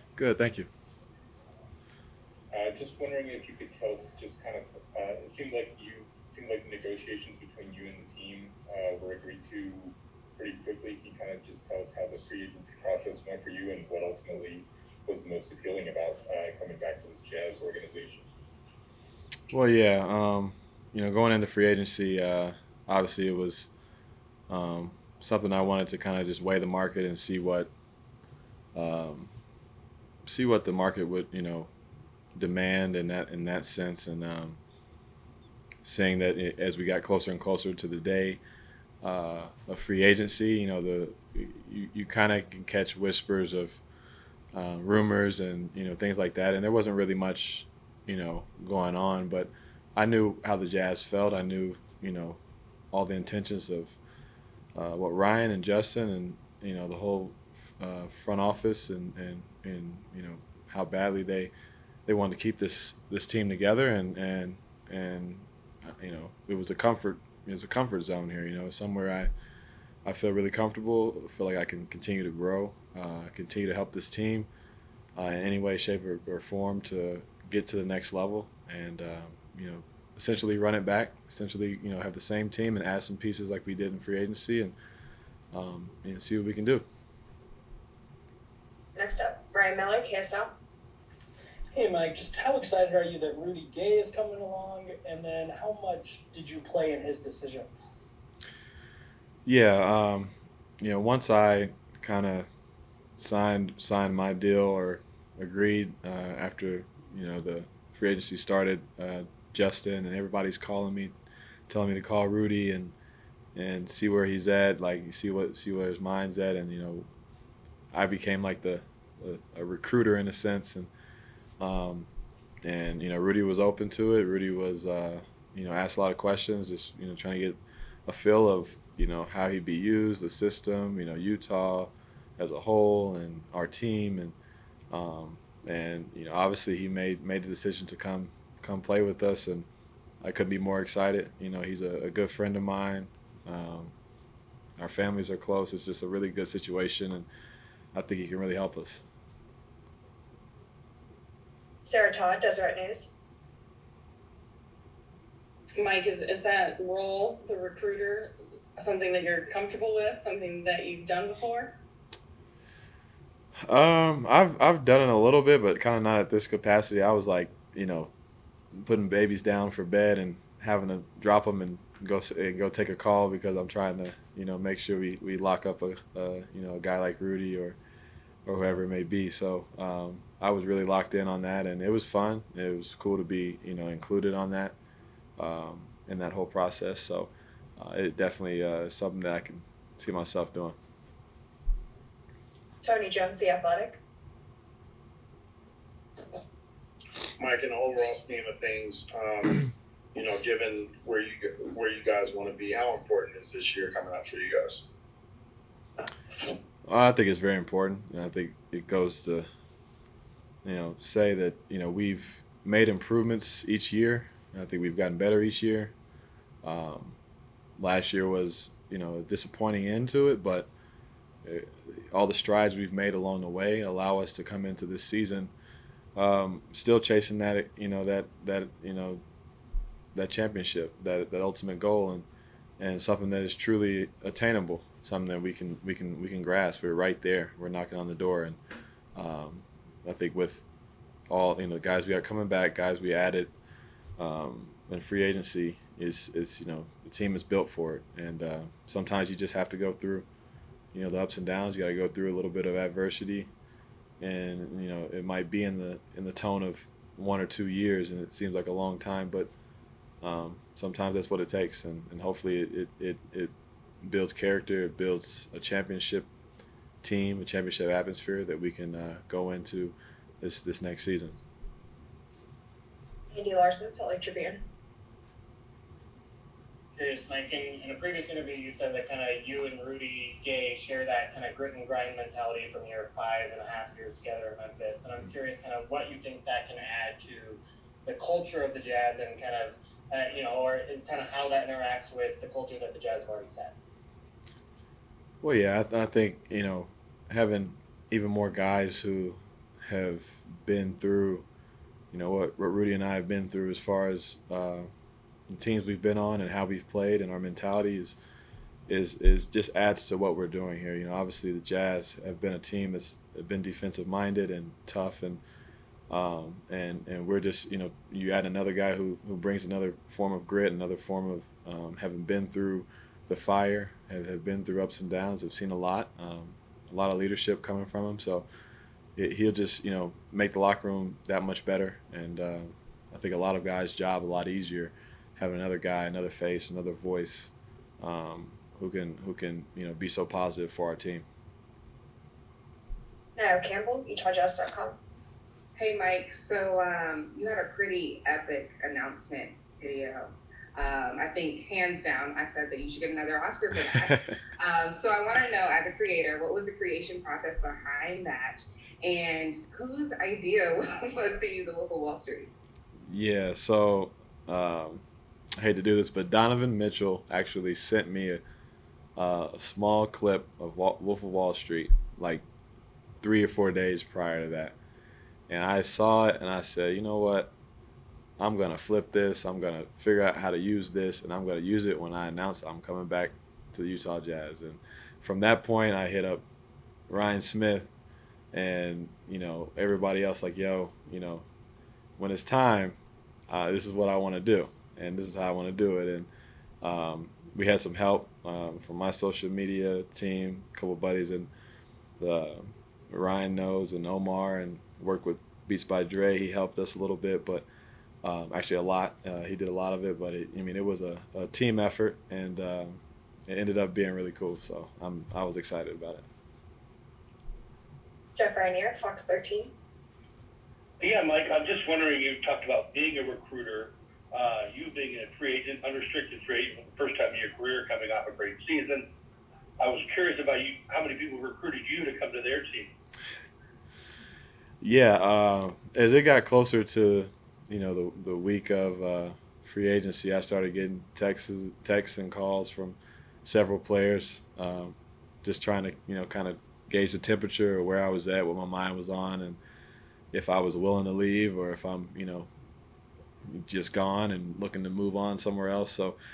Good, thank you. Uh, just wondering if you could tell us, just kind of, uh, it seemed like you, seemed like the negotiations between you and the team uh, were agreed to pretty quickly. Can you kind of just tell us how the free agency process went for you and what ultimately was most appealing about uh, coming back to this Jazz organization? Well, yeah, um, you know, going into free agency, uh, obviously it was um, something I wanted to kind of just weigh the market and see what um, see what the market would you know demand in that in that sense, and um, saying that it, as we got closer and closer to the day uh, of free agency, you know the you, you kind of can catch whispers of uh, rumors and you know things like that, and there wasn't really much you know going on, but I knew how the Jazz felt. I knew you know all the intentions of uh, what Ryan and Justin and you know the whole uh, front office and, and and you know how badly they they wanted to keep this this team together and and and uh, you know it was a comfort it was a comfort zone here you know somewhere I I feel really comfortable I feel like I can continue to grow uh, continue to help this team uh, in any way shape or, or, form to get to the next level and um, you know essentially run it back, essentially you know have the same team and add some pieces like we did in free agency and um, and see what we can do. Next up, Brian Miller, KSL. Hey Mike, just how excited are you that Rudy Gay is coming along, and then how much did you play in his decision? Yeah, um, you know, once I kind of signed signed my deal or agreed uh, after you know the free agency started, uh, Justin, and everybody's calling me, telling me to call Rudy and and see where he's at, like see what see where his mind's at, and you know, I became like the a, a recruiter in a sense, and um, and you know, Rudy was open to it. Rudy was uh, you know asked a lot of questions, just you know trying to get a feel of you know how he'd be used, the system, you know Utah as a whole, and our team, and um, and you know obviously he made made the decision to come come play with us, and I couldn't be more excited. You know, he's a, a good friend of mine. Um, our families are close. It's just a really good situation, and I think he can really help us. Sarah Todd, Deseret News. Mike, is, is that role, the recruiter, something that you're comfortable with, something that you've done before? Um, I've I've done it a little bit, but kind of not at this capacity. I was like, you know, putting babies down for bed and having to drop them and go and go take a call because I'm trying to you know make sure we, we lock up a, a you know a guy like Rudy or or whoever it may be. So um, I was really locked in on that, and it was fun. It was cool to be you know included on that um, in that whole process. So uh, it definitely uh, is something that I can see myself doing. Tony Jones, The Athletic. Mike, in the overall scheme of things, um, you know, given where you where you guys want to be, how important is this year coming up for you guys? I think it's very important. I think it goes to, you know, say that you know we've made improvements each year. I think we've gotten better each year. Um, last year was you know a disappointing end to it, but it, uh, all the strides we've made along the way allow us to come into this season um, still chasing that you know that that you know that championship that that ultimate goal and and something that is truly attainable something that we can we can we can grasp. We're right there. We're knocking on the door. And um, I think with all you know guys we got coming back guys we added um, and free agency is is you know the team is built for it. And uh, sometimes you just have to go through you know the ups and downs. You got to go through a little bit of adversity. And you know it might be in the in the tone of one or two years, and it seems like a long time, but um, sometimes that's what it takes, and, and hopefully it, it, it builds character, it builds a championship team, a championship atmosphere that we can uh, go into this this next season. Andy Larsen, Salt Lake Tribune curious, Mike, in, in a previous interview, you said that kind of you and Rudy Gay share that kind of grit and grind mentality from your five and a half years together in Memphis. And I'm curious kind of what you think that can add to the culture of the Jazz and kind of, uh, you know, or kind of how that interacts with the culture that the Jazz have already set. Well, yeah, I, th- I think, you know, having even more guys who have been through, you know, what, what Rudy and I have been through as far as uh, the teams we've been on and how we've played and our mentality is, is, is just adds to what we're doing here. You know, obviously the Jazz have been a team that's been defensive minded and tough and um, and and we're just you know you add another guy who, who brings another form of grit, another form of um, having been through the fire, have, have been through ups and downs, have seen a lot, um, a lot of leadership coming from him. So it, he'll just you know make the locker room that much better, and uh, I think a lot of guys' job a lot easier having another guy, another face, another voice um, who can who can you know be so positive for our team. Now Campbell, UtahJazz.com. Hey Mike, so um, you had a pretty epic announcement video. Um, I think hands down, I said that you should get another Oscar for that. um, so I want to know, as a creator, what was the creation process behind that, and whose idea was to use the Wolf of Wall Street? Yeah, so um, I hate to do this, but Donovan Mitchell actually sent me a, a small clip of Wolf of Wall Street, like three or four days prior to that and I saw it and I said, you know what? I'm gonna flip this. I'm gonna figure out how to use this, and I'm gonna use it when I announce I'm coming back to the Utah Jazz. And from that point, I hit up Ryan Smith and you know everybody else. Like, yo, you know, when it's time, uh, this is what I want to do, and this is how I want to do it. And um, we had some help um, from my social media team, a couple buddies, and the Ryan knows and Omar and work with Beats by Dre. He helped us a little bit, but um, actually a lot. Uh, he did a lot of it, but it, I mean, it was a, a team effort, and um, it ended up being really cool. So I'm I was excited about it. Jeff Rainier, Fox 13. Yeah, Mike, I'm just wondering. You talked about being a recruiter. Uh, you being a free agent, unrestricted free agent, for the first time in your career, coming off a great season. I was curious about you. How many people recruited you to come to their team? Yeah, uh, as it got closer to, you know, the the week of uh, free agency, I started getting texts, texts and calls from several players, um, just trying to, you know, kind of gauge the temperature of where I was at, what my mind was on, and if I was willing to leave or if I'm, you know, just gone and looking to move on somewhere else. So,